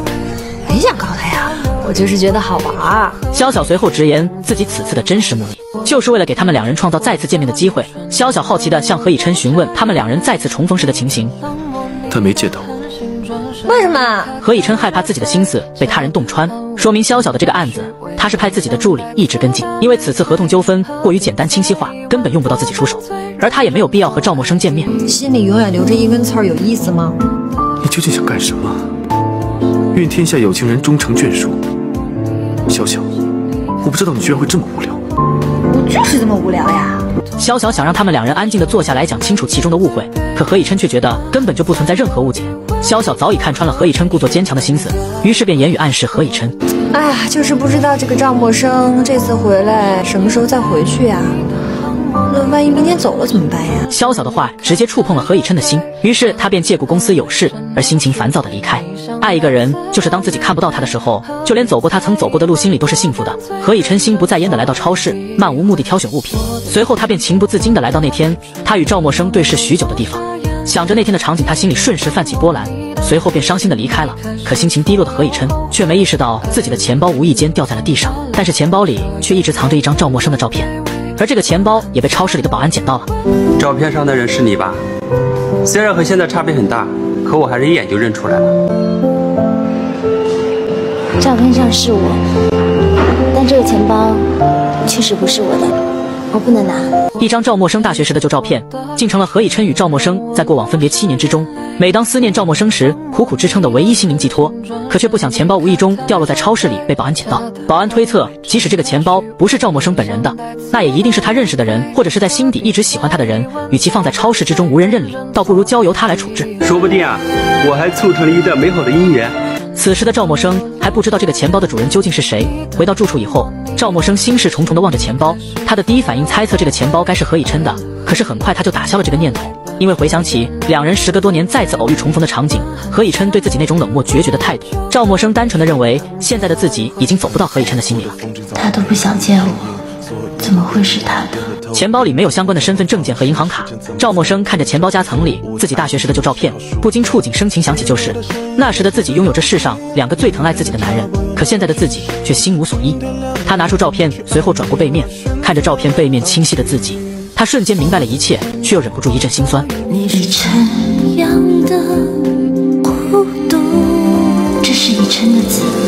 没想告他呀，我就是觉得好玩。萧晓随后直言，自己此次的真实目的，就是为了给他们两人创造再次见面的机会。萧晓好奇地向何以琛询问他们两人再次重逢时的情形。他没借到。为什么？何以琛害怕自己的心思被他人洞穿，说明肖小的这个案子，他是派自己的助理一直跟进，因为此次合同纠纷过于简单清晰化，根本用不到自己出手，而他也没有必要和赵默笙见面。心里永远留着一根刺儿，有意思吗？你究竟想干什么？愿天下有情人终成眷属。小小，我不知道你居然会这么无聊。我就是这么无聊呀。萧小想让他们两人安静地坐下来讲清楚其中的误会，可何以琛却觉得根本就不存在任何误解。萧小早已看穿了何以琛故作坚强的心思，于是便言语暗示何以琛：“哎呀，就是不知道这个赵默笙这次回来什么时候再回去呀？那万一明天走了怎么办呀？”潇潇的话直接触碰了何以琛的心，于是他便借故公司有事而心情烦躁的离开。爱一个人，就是当自己看不到他的时候，就连走过他曾走过的路，心里都是幸福的。何以琛心不在焉的来到超市，漫无目的挑选物品，随后他便情不自禁的来到那天他与赵默笙对视许久的地方。想着那天的场景，他心里瞬时泛起波澜，随后便伤心的离开了。可心情低落的何以琛却没意识到自己的钱包无意间掉在了地上，但是钱包里却一直藏着一张赵默笙的照片，而这个钱包也被超市里的保安捡到了。照片上的人是你吧？虽然和现在差别很大，可我还是一眼就认出来了。照片上是我，但这个钱包确实不是我的。我不能拿一张赵默笙大学时的旧照片，竟成了何以琛与赵默笙在过往分别七年之中，每当思念赵默笙时苦苦支撑的唯一心灵寄托。可却不想钱包无意中掉落在超市里，被保安捡到。保安推测，即使这个钱包不是赵默笙本人的，那也一定是他认识的人，或者是在心底一直喜欢他的人。与其放在超市之中无人认领，倒不如交由他来处置。说不定啊，我还促成了一段美好的姻缘。此时的赵默笙还不知道这个钱包的主人究竟是谁。回到住处以后，赵默笙心事重重地望着钱包，他的第一反应猜测这个钱包该是何以琛的，可是很快他就打消了这个念头。因为回想起两人时隔多年再次偶遇重逢的场景，何以琛对自己那种冷漠决绝的态度，赵默笙单纯的认为现在的自己已经走不到何以琛的心里了。他都不想见我，怎么会是他的？钱包里没有相关的身份证件和银行卡。赵默笙看着钱包夹层里自己大学时的旧照片，不禁触景生情，想起旧事。那时的自己拥有这世上两个最疼爱自己的男人，可现在的自己却心无所依。他拿出照片，随后转过背面，看着照片背面清晰的自己，他瞬间明白了一切，却又忍不住一阵心酸。你是晨阳的孤独，这是以琛的字。